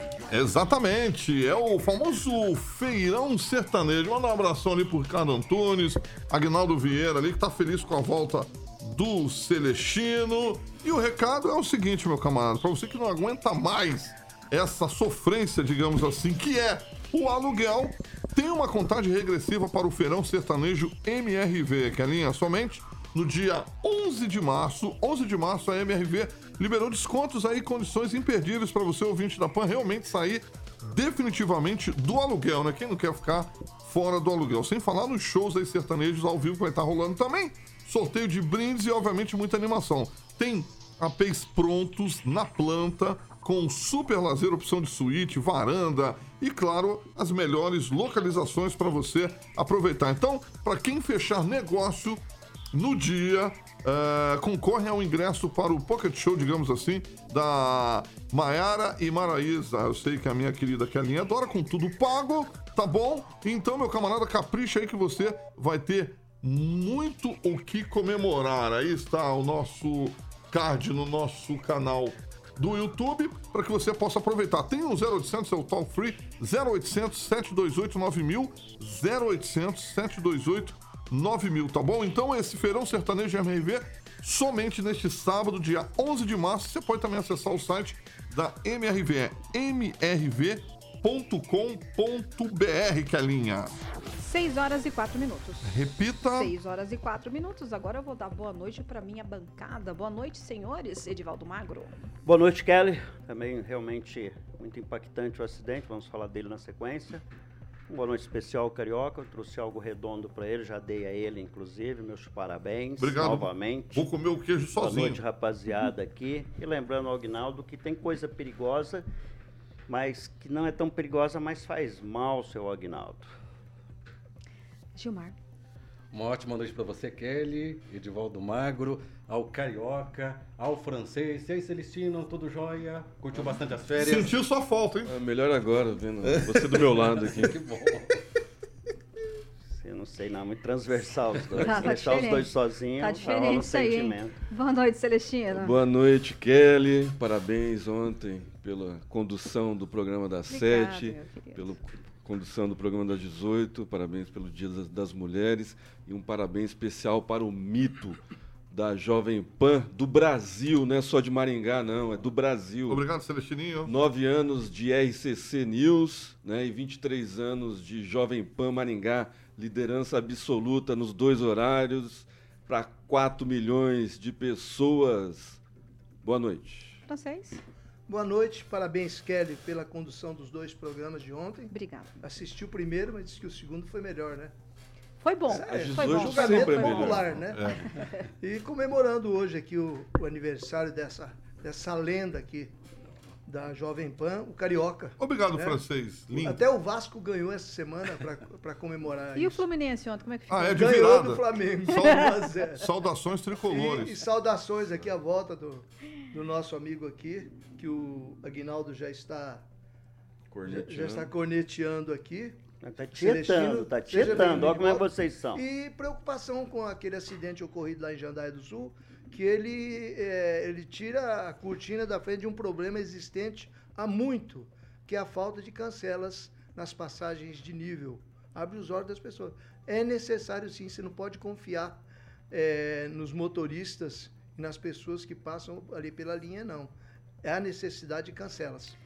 Exatamente. É o famoso feirão sertanejo. Manda um abração ali por Ricardo Antunes, Agnaldo Vieira ali, que tá feliz com a volta do Celestino. E o recado é o seguinte, meu camarada, para você que não aguenta mais essa sofrência, digamos assim, que é o aluguel tem uma contagem regressiva para o feirão sertanejo MRV, que alinha somente no dia 11 de março. 11 de março a MRV liberou descontos aí, condições imperdíveis para você, ouvinte da PAN, realmente sair definitivamente do aluguel, né? Quem não quer ficar fora do aluguel? Sem falar nos shows aí sertanejos ao vivo que vai estar rolando também. Sorteio de brindes e, obviamente, muita animação. Tem APs prontos na planta com super lazer, opção de suíte, varanda e, claro, as melhores localizações para você aproveitar. Então, para quem fechar negócio no dia, uh, concorre ao ingresso para o Pocket Show, digamos assim, da Maiara e Maraísa. Eu sei que a minha querida Kelinha adora, com tudo pago, tá bom? Então, meu camarada, capricha aí que você vai ter muito o que comemorar. Aí está o nosso card no nosso canal do YouTube para que você possa aproveitar. Tem um 0800, é o toll free, 0800 728 9000, 0800 728 9000, tá bom? Então esse feirão sertanejo MRV somente neste sábado, dia 11 de março. Você pode também acessar o site da MRV, é mrv.com.br, que é a linha. 6 horas e 4 minutos. Repita. 6 horas e 4 minutos. Agora eu vou dar boa noite para minha bancada. Boa noite, senhores. Edivaldo Magro. Boa noite, Kelly. Também realmente muito impactante o acidente. Vamos falar dele na sequência. Uma boa noite especial, Carioca. Eu trouxe algo redondo para ele, já dei a ele, inclusive. Meus parabéns. Obrigado. Novamente. Vou comer o queijo sozinho. Boa noite, rapaziada, aqui. E lembrando ao Agnaldo que tem coisa perigosa, mas que não é tão perigosa, mas faz mal, seu Agnaldo. Gilmar. Uma ótima noite para você, Kelly, Edivaldo Magro, ao Carioca, ao francês. E aí, Celestino, tudo jóia? Curtiu bastante as férias? Sentiu sua falta, hein? É melhor agora, vendo você do meu lado aqui. que bom. Eu não sei, não, muito transversal os dois. Tá, tá Deixar os diferente. dois sozinhos, Tá um diferente isso aí, hein? sentimento. Boa noite, Celestina. Boa noite, Kelly. Parabéns ontem pela condução do programa das Obrigada, sete, pela condução do programa das 18. Parabéns pelo Dia das, das Mulheres e um parabéns especial para o mito da Jovem Pan do Brasil, não é só de Maringá, não, é do Brasil. Obrigado, Celestininho. Nove anos de RCC News né, e 23 anos de Jovem Pan Maringá, liderança absoluta nos dois horários, para 4 milhões de pessoas. Boa noite. Francês? Boa noite, parabéns, Kelly, pela condução dos dois programas de ontem. Obrigada. Assisti o primeiro, mas disse que o segundo foi melhor, né? Foi bom. É, foi bom. julgamento é popular, melhor. né? E comemorando hoje aqui o, o aniversário dessa, dessa lenda aqui da Jovem Pan, o Carioca. Obrigado, né? francês. Lindo. Até o Vasco ganhou essa semana para comemorar E o isso. Fluminense ontem, como é que ficou? Ah, é de Ganhou virada. do Flamengo. Sau- 1 a 0. Saudações E, e tricolores. saudações aqui à volta do, do nosso amigo aqui, que o Aguinaldo já está, já, Corneteando. já está corneteando aqui. Tá Celestino, tietando, tá tietando. Olha como é vocês são. E preocupação com aquele acidente ocorrido lá em Jandaia do Sul, que ele, é, ele tira a cortina da frente de um problema existente há muito, que é a falta de cancelas nas passagens de nível. Abre os olhos das pessoas. É necessário sim, você não pode confiar é, nos motoristas e nas pessoas que passam ali pela linha, não. É a necessidade de cancelas.